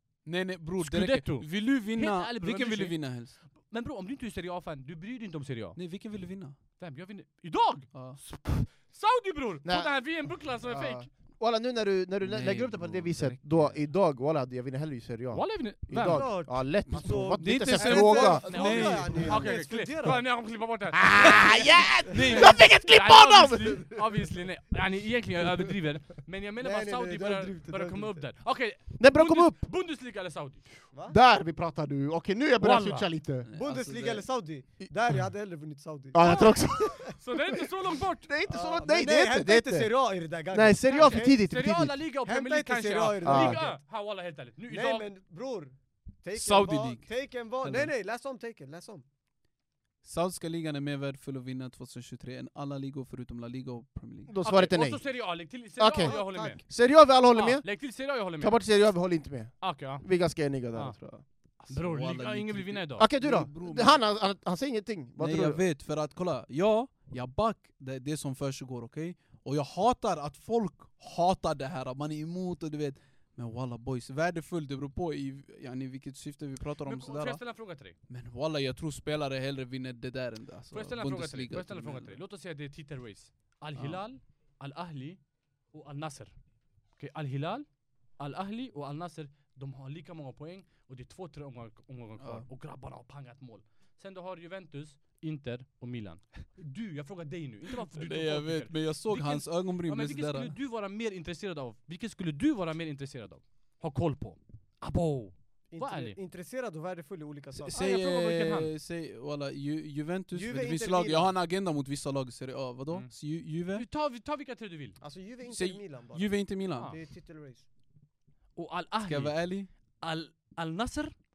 Nej nej bror, det Scudetto. räcker. Vill du vinna? Helt ärligt, bror, vilken vem vill du bryr vinna sig? helst? Men bro, om du inte är Serie A-fan, du bryr dig inte om Serie A. Nej, vilken vill du vinna? Vem? Jag vinner. Idag! Ja. Saudi bror! Nej. På den här VM-bucklan som är Ja. fake! Walla, nu när du, när du lä- Nej, lägger upp det på det bror, viset, direkt. då idag, walla, jag vinner hellre i Serie A. Walla jag vinner. Vem? Idag. Klart. Ja, lätt. Alltså, Alltså, det är inte ens ens en fråga. fråga. Nej. Fråga är ni, Okej, jag okej, ens klipp. funderar. Kolla, ni kommer klippa bort det här. Ah, yes! Nej, Jag fick ett klipp Nej, av honom! obviously, Obviously, nej. Yani, egentligen jag överdriver, men jag menar Nej, bara nej, nej, Saudi du börjar, överdriver inte, börjar du komma upp överdriver där. Okej, Nej bra, kom Bundes- upp! Bundesliga eller Saudi? Där vi pratar nu, okej nu jag börjar Walla. switcha lite. Bundesliga Eh, alltså, det- eller Saudi? Där, jag hade hellre vunnit Saudi. Ja, jag tror också... Så det är inte så långt bort! Det är inte så Ja, långt, men nej det är inte, hämta det är inte. Serie A i det där ganget. Nej, Serie A för Okej. tidigt, för Serie A, La tidigt. Liga och Hämta Premier League inte kanske? Serie A ja. i det där Liga laget. A! Ha, walla helt ärligt. Nu Nej idag, men bror, taken Saudi var, League. taken var, nej Eller? nej läs om taken, läs om. Saudiska ligan är mer värd för att vinna 2023 än alla ligor förutom La Liga och Premier League. Då Okej, svaret är och nej. så Serie A, lägg till Serie Okej. A, jag håller med. Serie A vi alla håller Ja, med, Lägg till Serie A, jag håller ta med. bort Serie A vi håller inte med. Okej, ja. Vi är ganska eniga Ja. där tror jag. Bror, Walla, Liga, lite- ingen vill vinna idag. Okej du Nej, då? bror, Det- men- Han, han, han säger ingenting, vad Nej tror jag du? vet, för att kolla, jag, jag back det, det som försiggår okej? Och jag hatar att folk hatar det här, att man är emot och du vet Men walla boys, värdefullt, det beror på i yani, vilket syfte vi pratar om Men, får sådär jag ställa en fråga till dig? Men walla jag tror spelare hellre vinner det där än det alltså, Får jag ställa en fråga till dig? Bundesliga Får jag ställa en till och fråga med. till dig? Låt oss säga att det är titelrace. Al-Hilal, Al-Ahli och Al-Nasser. Okej, Al-Hilal, Al-Ahli och Al-Nasser, de har lika många poäng och det är två, tre omgångar, omgångar kvar Ja. och grabbarna har pangat mål. Sen du har Juventus, Inter och Milan. Du, jag frågar dig nu, inte varför du Nej jag vet, men jag såg Vilken- hans ögonbryn Ja, men bli vilken skulle sådär du vara mer intresserad av? Vilken skulle du vara mer intresserad av? Ha koll på? Abo! Vad är Intre- det? Intresserad och värdefull i olika saker. Säg, jag frågar vilken eh, hand. säg walla, Ju, Juventus, Juve, Juve, vissa Inter, lag, jag Milan. har en agenda mot vissa lag i Serie A, vadå? Mm. Så Ju, Juve? Ta, ta vilka tre du vill. Alltså Juve, Inter, Säg- Milan bara. Juve, inte Milan? Ja. Det är titelrace. Och Ska jag vara Al-Ahli, ärlig? Al- Al-Nasser,